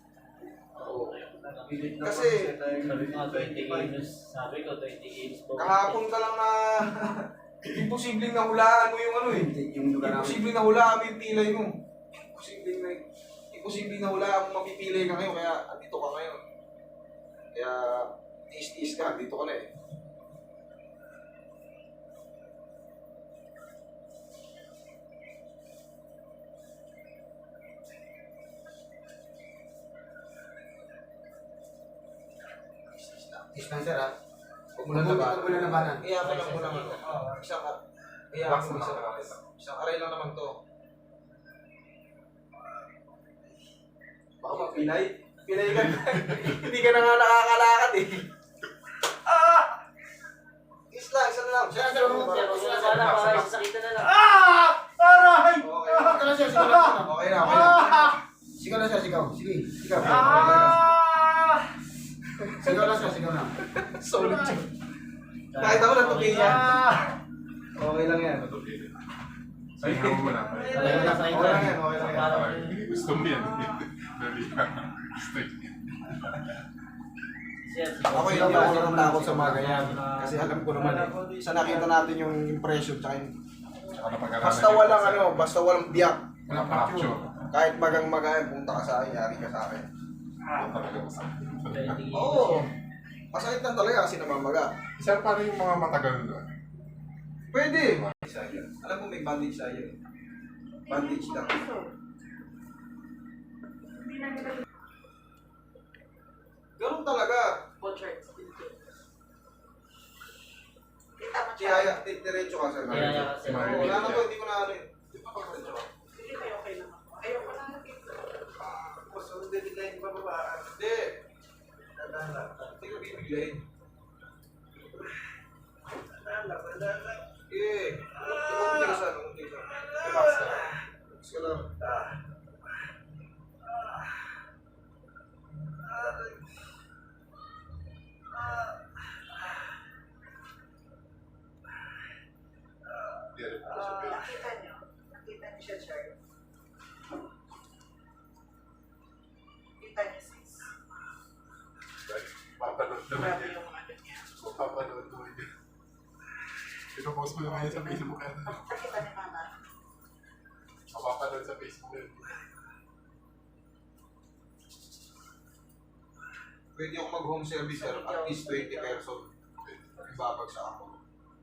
Oo. Kasi- Sabi ko nga, 20 games. Sabi ko, 20 games po. Kahapon ka lang na imposibleng nahulaan mo yung ano eh. Yung lugar namin. Imposibleng nahulaan mo yung pilay mo. Imposibleng na imposibleng nahulaan mo mapipilay ka ngayon kaya andito ka ngayon. Kaya tiis-tiis ka, dito ka na eh. Dispenser ha. Mo na labanan. Huwag mo na labanan. Iyakan lang mo naman. Isang ka. Relax Iyakan mo mo isang aray. Lang naman to. Baka mapilay. Pilay ka na. Hindi ka na nga nakakalakad eh. Ah! Isla, isa na lang. Huwag siya, huwag siya, sana, baka sasakitan na lang. Ah! Aray! Okay. Sigaw na siya, sigaw na siya. Okay na, okay na. Sigaw na siya, sigaw. Sige, sigaw. Ah! Sigaw na siya, sigaw na. Solid siya. Nakita mo na tupi niya. Ah! Okay lang yan. Sayaw mo na. Talaga na Okay lang yan, okay lang yan. Parang, Gusto mo yan. Dali ka. Gusto si Ako hindi ako natatakot sa mga ganyan. Kasi alam ko naman eh. Sa nakita natin yung impression tsaka yung... Basta walang ano, basta walang biyak. Walang fracture. Kahit magang magaan, punta ka sa akin, yari ka sa akin. Yung talaga masakit. 20 games. Oo. Masakit lang talaga kasi namamaga. Sir, paano yung mga matagal doon? Pwede. Alam mo may bandage sa'yo. Bandage lang. Ganun talaga. Butcher. Kita mo siya. Di- diretso ka sir. Tiyaya ka, sir. Oo, Wala na to, hindi ko na ano eh. Di ba pag diretso ka? Sige, kayo okay lang ako. Ayoko na nakita. Mas hindi kita yung bababaan. Hindi. Hindi ko bibiglayin. Alala, alala. Eh, kumunti ka saan, kumunti ka. Relax ka. Relax ka lang. Hindi rin ako sa bed. Nakita niyo. Nakita niyo siya, Char. Kita niyo, sis. Papanood naman Grabe yan. yung ano niya. Papanood naman yan. Pinupost mo naman yan sa Facebook yan. Nakita ni Mama. Mapapanood sa Facebook yan. Pwede ako mag-home service sir, at least 20 person. Ibabagsak ako.